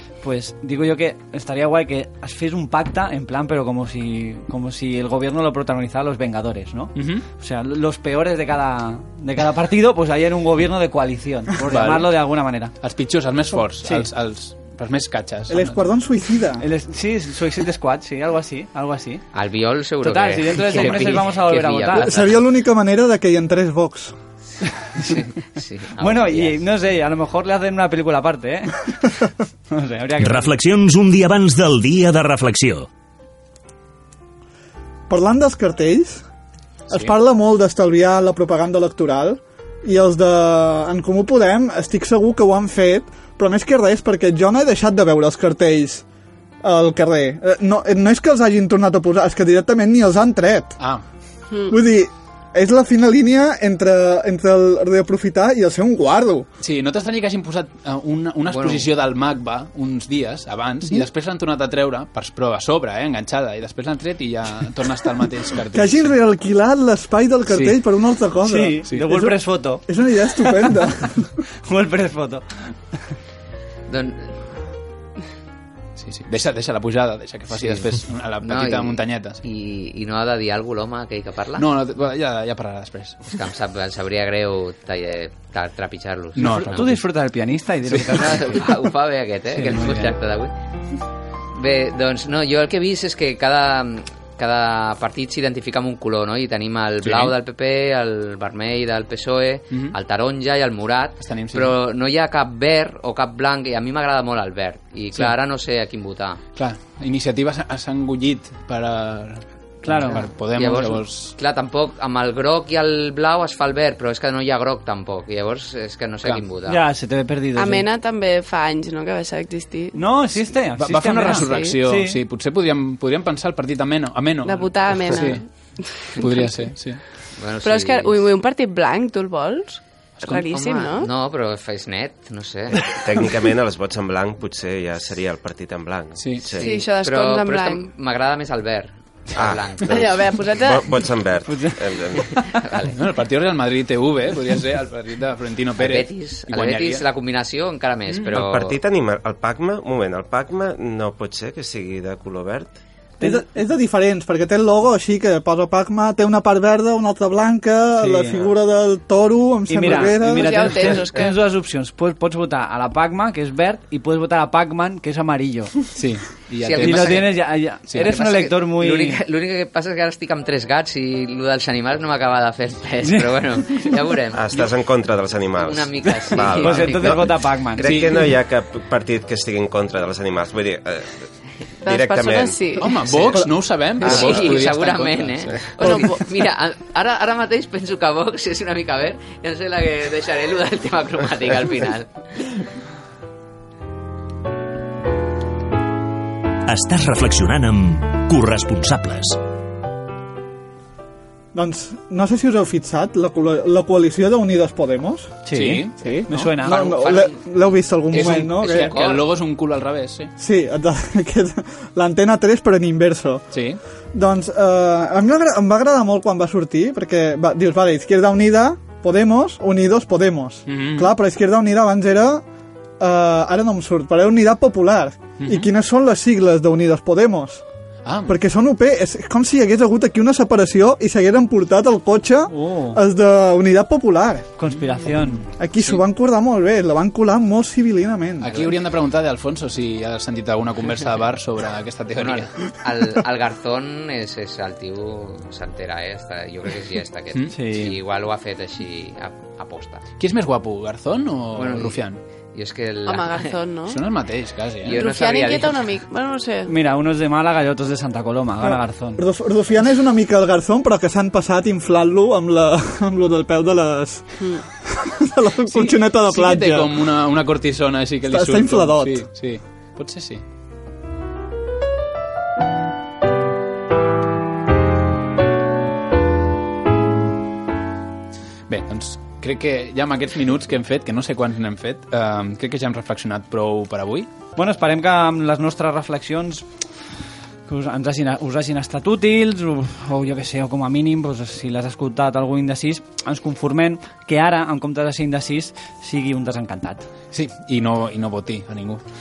pues digo yo que estaría guay que haces un pacta en plan, pero como si como si el gobierno lo protagonizara los Vengadores, ¿no? Ujú. O sea, los peores de cada de cada partido, pues ahí en un gobierno de coalición, por Vale. llamarlo de alguna manera. Els pitjors, els més forts, Sí. sí. els, els, els més catxes. El esquadrón suicida. El es- sí, Suicide Squad, sí, algo así, algo así. Al Biol seguro Total, que... si dentro de seis que meses pilla- vamos a que volver a pilla votar. plaza. Seria l'única manera de que hi entrés Vox. Sí, sí. Bueno, Algun dia. y no sé, a lo mejor le hacen una película aparte, ¿eh? No sé, habría que Reflexions un dia abans del dia de reflexió. Parlant dels cartells, es parla molt d'estalviar la propaganda electoral i els de En Comú Podem estic segur que ho han fet, però més que res perquè jo no he deixat de veure els cartells al carrer. Eh, No, eh, no és que els hagin tornat a posar, és que directament ni els han tret. Ah, Mm. Vull dir, és la fina línia entre, entre el reaprofitar i el ser un guardo. Sí, no t'estranyi que hagin posat eh, una, una exposició del MACBA uns dies abans i després l'han tornat a treure per però a sobre, eh, enganxada, i després l'han tret i ja torna a estar al mateix Que cartell. hagin realquilat l'espai del cartell Sí. sí. per una altra cosa. Sí, de WordPress Photo. És una idea estupenda. WordPress Photo. Doncs... Sí. sí, sí. Deixa, deixa la pujada, deixa que faci Sí. després a la petita no, muntanyeta. Sí. I, I no ha de dir algú l'home aquell que parla? No, no, ja, ja parlarà després. És que em, sap, em sabria greu ta- eh, ta- trepitjar-los. No, Tú disfruta del pianista y dile que te- Ah, ho fa bé aquest, eh? Sí, Sí, aquest molt bé. subjecte d'avui. Bé, doncs, no, jo el que he vist és que cada, cada partit s'identifica amb un color, no? I tenim el Sí. blau del PP, el vermell del PSOE, Mhm. E, el taronja i el morat, Els tenim, sí. però no hi ha cap verd o cap blanc, i a mi m'agrada molt el verd. I clar, Sí. ara no sé a quin votar. Clar, iniciativa s'ha s'ha engullit per a... Claro. Per Podemos, llavors... llavors... Clar, tampoc, amb el groc i el blau es fa el verd, però és que no hi ha groc tampoc, i llavors és que no sé Clar. a quin votar. Ya, se te he perdido. sí. Amena també fa anys, no?, que va deixar d'existir. No, existe. Va, existe va fer una Amena. resurrecció, Sí. sí. sí. Potser podríem, podríem pensar el partit ameno. ameno. De votar Amena. Sí, podria ser, sí. Bueno, Però és que, sí. ui, ui, un partit blanc, tu el vols? És raríssim, Home, no? No, però és net, no sé. Tècnicament, els vots en blanc potser ja seria el partit en blanc. Sí. Sí, això d'escons però és en que blanc. M'agrada més el verd, el Ah. blanc. Doncs- Allò, a veure, posats a... Vo- Vots en verd. Em- em- Vale. No, el partit Real Madrid TV, eh? podria ser el partit de Florentino El Pérez. Betis, I el guanyaria. Betis, la combinació encara Mm. més, però... El partit animal... El PACMA... Un moment, el PACMA no pot ser que sigui de color verd? És de, és de diferents, perquè té el logo així que posa Pac-Man, té una part verda, una altra blanca, Sí. sí, la figura del toro, em I sembla mira, que era... i mira Ja ho tens, tens, tens, Òscar. tens dues opcions. Pots, pots votar a la Pac-Man, que és verd, i puedes votar a Pac-Man, que és amarillo. Sí, i ja Sí, el té... que Y pasa lo que- tienes ya... ya- Eres Sí, El que un passa elector que muy... L'únic l'únic que passa és que ara estic amb tres gats i el dels animals no m'acaba de fer el pes, però bueno, ja veurem. Ah, estàs en contra dels animals. Una mica, sí. Val, Pues val. entonces vota Pac-Man. Crec Sí. que no hi ha cap partit que estigui en contra dels animals. Vull dir, eh, De les directament. persones sí. Home, Vox, no ho sabem, però Vox Sí, podria estar en segurament, contra, eh? sí. Bueno, bo- mira, a- ara, ara mateix penso que Vox és una mica verd i em sembla que deixaré el del tema cromàtic al final. Estàs reflexionant amb corresponsables. Doncs no sé si us heu fixat, la, colo- la coalició d'Unides Podemos... Sí. Sí. Sí, Me suena. No, no, l'he- L'heu vist algun És moment, un, no? és Que- que, que el logo és un cul al revés, sí. Sí, exacte, que és l'antena 3 però en inverso. Sí, Doncs eh, a mi m'agra- em va agradar molt quan va sortir, perquè va, dius, vale, Izquierda Unida, Podemos, Unidos, Podemos. Mhm. Clar, però Izquierda Unida abans era... Eh, ara no em surt, però era Unidad Popular. I quines són les sigles d'Unidos Podemos? Ah, Perquè són UP, és com si hi hagués hagut aquí una separació i s'hagueren portat el cotxe Oh. els d'Unitat Popular. Conspiración. Aquí s'ho van cordar molt bé, la van colar molt civilinament. aquí hauríem de preguntar d'Alfonso si ha sentit alguna conversa de bar sobre aquesta Bueno, teoria. el, el Garzón és, és el tio s'entera, eh? Està, jo crec que és gest aquest. Mm? Sí. I igual ho ha fet així a, a posta. Qui és més guapo, Garzón o bueno, i- Rufián? I és que... La... Home, Garzón, no? Són el mateix, quasi, eh? Jo no Rufián sabria inquieta dir. un amic. Bueno, no sé. Mira, unos de Málaga y otros de Santa Coloma. Gana Garzón. Ruf- Rufián és una mica el garzón, però que s'han passat inflant-lo amb, la, amb lo del peu de les... de tota la colxoneta de Hmm. Sí que té platja. com una, una cortisona així que li Està- surt. està infladot. Sí, sí. Potser sí. Bé, doncs crec que ja amb aquests minuts que hem fet, que no sé quants n'hem fet, eh, crec que ja hem reflexionat prou per avui. Bueno, esperem que amb les nostres reflexions que us, ens hagin, us hagin estat útils o, o jo que sé, o com a mínim doncs, si l'has escoltat algú indecís ens conformem que ara, en comptes de ser indecís sigui un desencantat Sí, i no, i no voti a ningú.